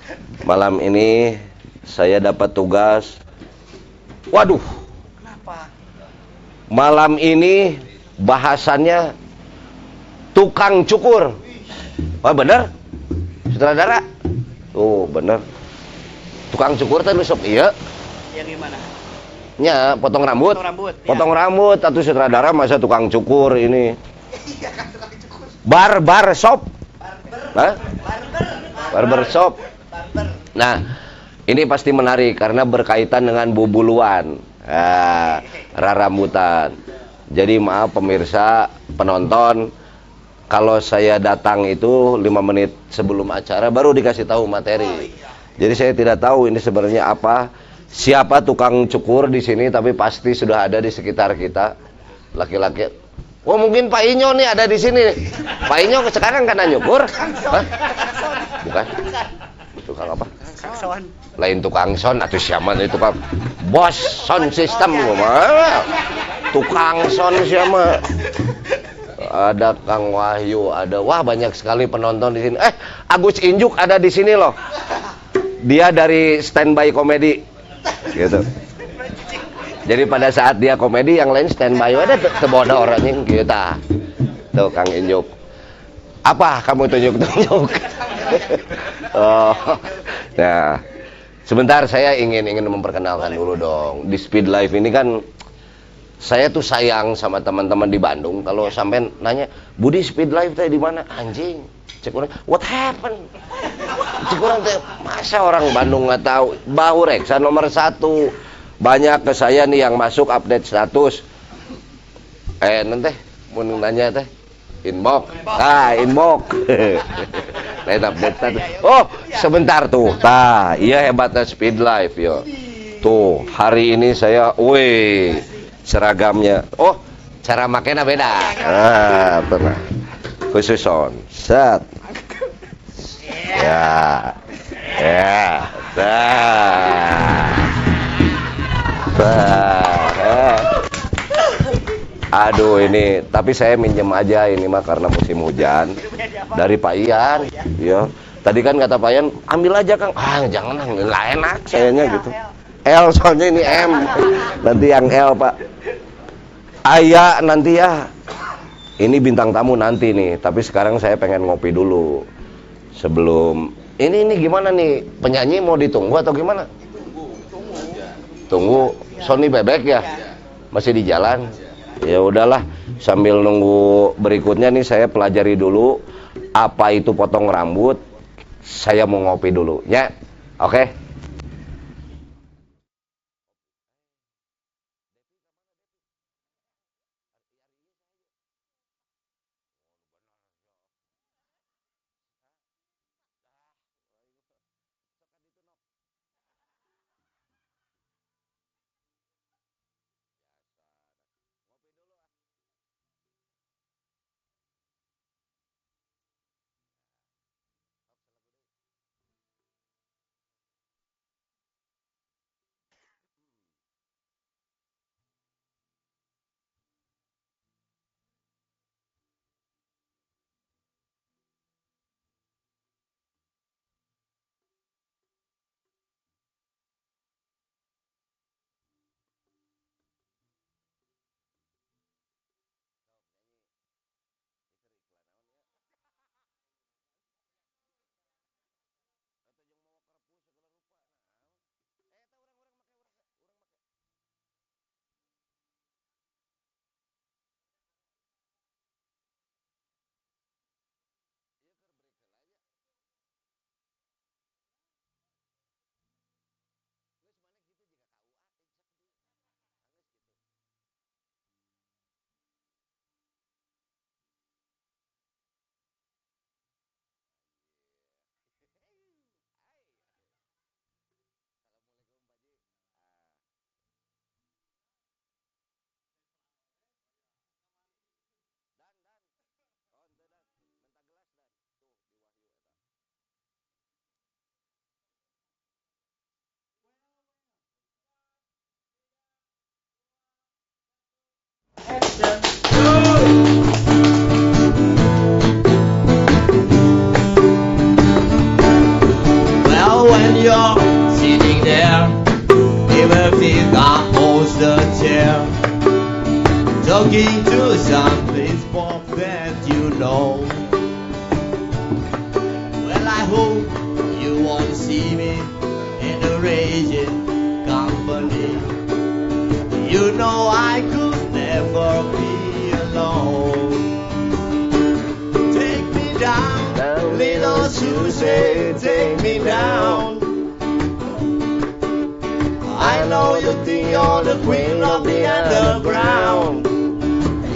malam ini saya dapat tugas. Waduh, Kenapa? malam ini bahasannya tukang cukur. Wah bener? Sutradara? Oh bener. tukang cukur nu sok ieu Yang gimana? Nya potong rambut. Potong rambut, ya. potong rambut atau sutradara masa tukang cukur ini. Bar bar shop. Hah? barber shop. Nah ini pasti menarik karena berkaitan dengan bubuluan ah, rarambutan jadi maaf pemirsa penonton kalau saya datang itu lima menit sebelum acara baru dikasih tahu materi. Jadi saya tidak tahu ini sebenarnya apa siapa tukang cukur di sini tapi pasti sudah ada di sekitar kita. Laki-laki oh mungkin Pak Inyo nih ada di sini. Pak Inyo sekarang kan nyukur? Hah? bukan? tukang apa? Lain tukang son atau siapa nih tukang? Bos sound system mah tukang son siapa? Ada Kang Wahyu ada. Wah banyak sekali penonton di sini. Eh Agus Injuk ada di sini loh. Dia dari standby komedi gitu. Jadi pada saat dia komedi yang lain standby. Ada teboda orangnya kita tuh Kang Injuk. Apa kamu tunjuk-tunjuk oh nah. Sebentar saya ingin ingin memperkenalkan dulu dong. Di Speed Life ini kan saya tuh sayang sama teman-teman di Bandung. Kalau sampai nanya Budi Speed Life teh di mana? Anjing cek orang what happened? Cek orang teh masa orang Bandung nggak tahu? Bahu reksa nomor satu. Banyak ke saya nih yang masuk update status. Eh nanti mau nanya teh inbox. Ah inbox. Lain update status oh sebentar tuh. Tah iya hebatnya Speed Life yo. Tuh hari ini saya wih seragamnya. Oh cara makainya beda. Ah pernah khusus on. Set. Ya. Ya. Aduh ini tapi saya minjem aja ini mah karena musim hujan. Dari Pak Ian ya. Tadi kan kata Pak Ian ambil aja Kang. Ah jangan nggak enak sayanya gitu. L soalnya ini M. Nanti yang L Pak. Ayah nanti ya ini bintang tamu nanti nih tapi sekarang saya pengen ngopi dulu. Sebelum ini ini gimana nih? Penyanyi mau ditunggu atau gimana? Tunggu Sony bebek ya? Masih di jalan? Ya udahlah sambil nunggu berikutnya nih saya pelajari dulu apa itu potong rambut. Saya mau ngopi dulu ya? Oke Well, when you're sitting there, I holds the chair, talking to some baseball that you know. Well, I hope you won't see me in the agent company. You know I could little Susie, take me down. I know you think you're the queen of the underground.